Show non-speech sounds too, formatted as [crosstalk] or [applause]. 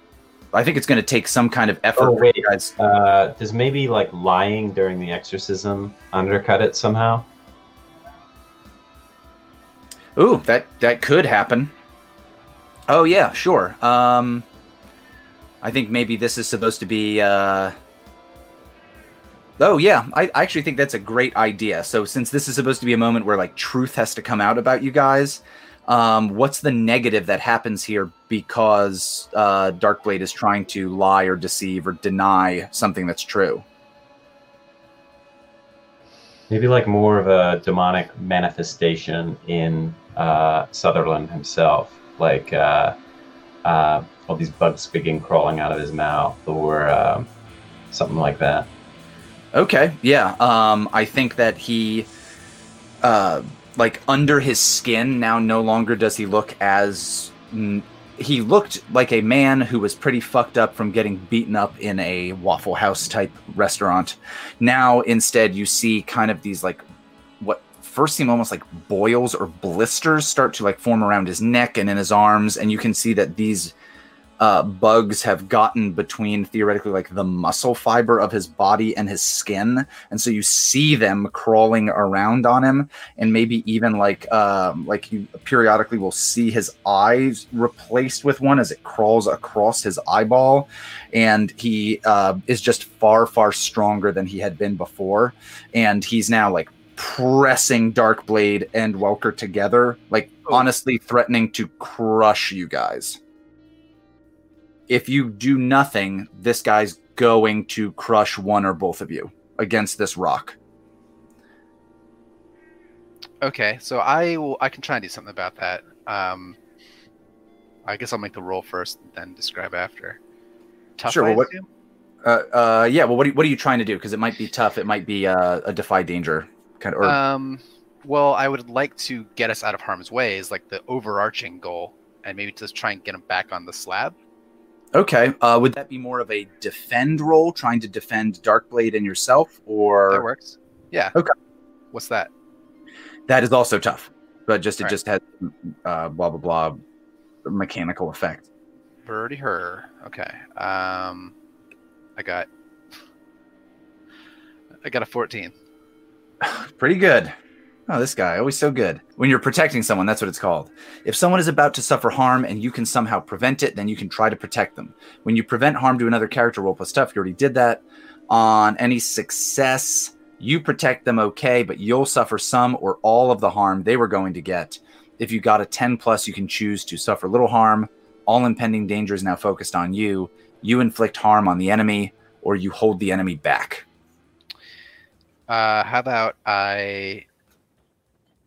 I think it's going to take some kind of effort Oh, wait. guys. Uh, does maybe like lying during the exorcism undercut it somehow? Ooh, that that could happen. Oh yeah, sure. Um I think maybe this is supposed to be uh Oh yeah, I, I actually think that's a great idea. So since this is supposed to be a moment where like truth has to come out about you guys, um, what's the negative that happens here because uh, Darkblade is trying to lie or deceive or deny something that's true? Maybe like more of a demonic manifestation in uh, Sutherland himself, like uh, uh, all these bugs begin crawling out of his mouth, or um, something like that. Okay, yeah. Um, I think that he, uh, like under his skin now, no longer does he look as. mm, He looked like a man who was pretty fucked up from getting beaten up in a Waffle House type restaurant. Now, instead, you see kind of these like first seem almost like boils or blisters start to like form around his neck and in his arms, and you can see that these uh, bugs have gotten between theoretically like the muscle fiber of his body and his skin, and so you see them crawling around on him, and maybe even like um, like you periodically will see his eyes replaced with one as it crawls across his eyeball, and he uh, is just far far stronger than he had been before, and he's now like pressing Darkblade and Welker together, like honestly threatening to crush you guys if you do nothing, this guy's going to crush one or both of you against this rock. Okay, so I will. I can try and do something about that. Um, I guess I'll make the roll first, then describe after. Tough, Sure, well, what-? Uh, uh, yeah. Well, what are you, what are you trying to do? Because it might be tough. It might be uh, a defy danger kind of. Or, Um, well, I would like to get us out of harm's way is like the overarching goal, and maybe just try and get him back on the slab. okay. Uh, would that be more of a defend role, trying to defend Darkblade and yourself, or that works. Yeah. Okay. What's that? that is also tough? But just it Right. just has uh, blah blah blah mechanical effect. Birdie her. Okay. Um, I got. I got a fourteen. [sighs] Pretty good. Oh, this guy, always so good. When you're protecting someone, that's what it's called. If someone is about to suffer harm and you can somehow prevent it, then you can try to protect them. When you prevent harm to another character, roll plus tough, you already did that. On any success, you protect them okay, but you'll suffer some or all of the harm they were going to get. If you got a 10 plus, you can choose to suffer little harm. All impending danger is now focused on you. You inflict harm on the enemy, or you hold the enemy back. Uh, how about I?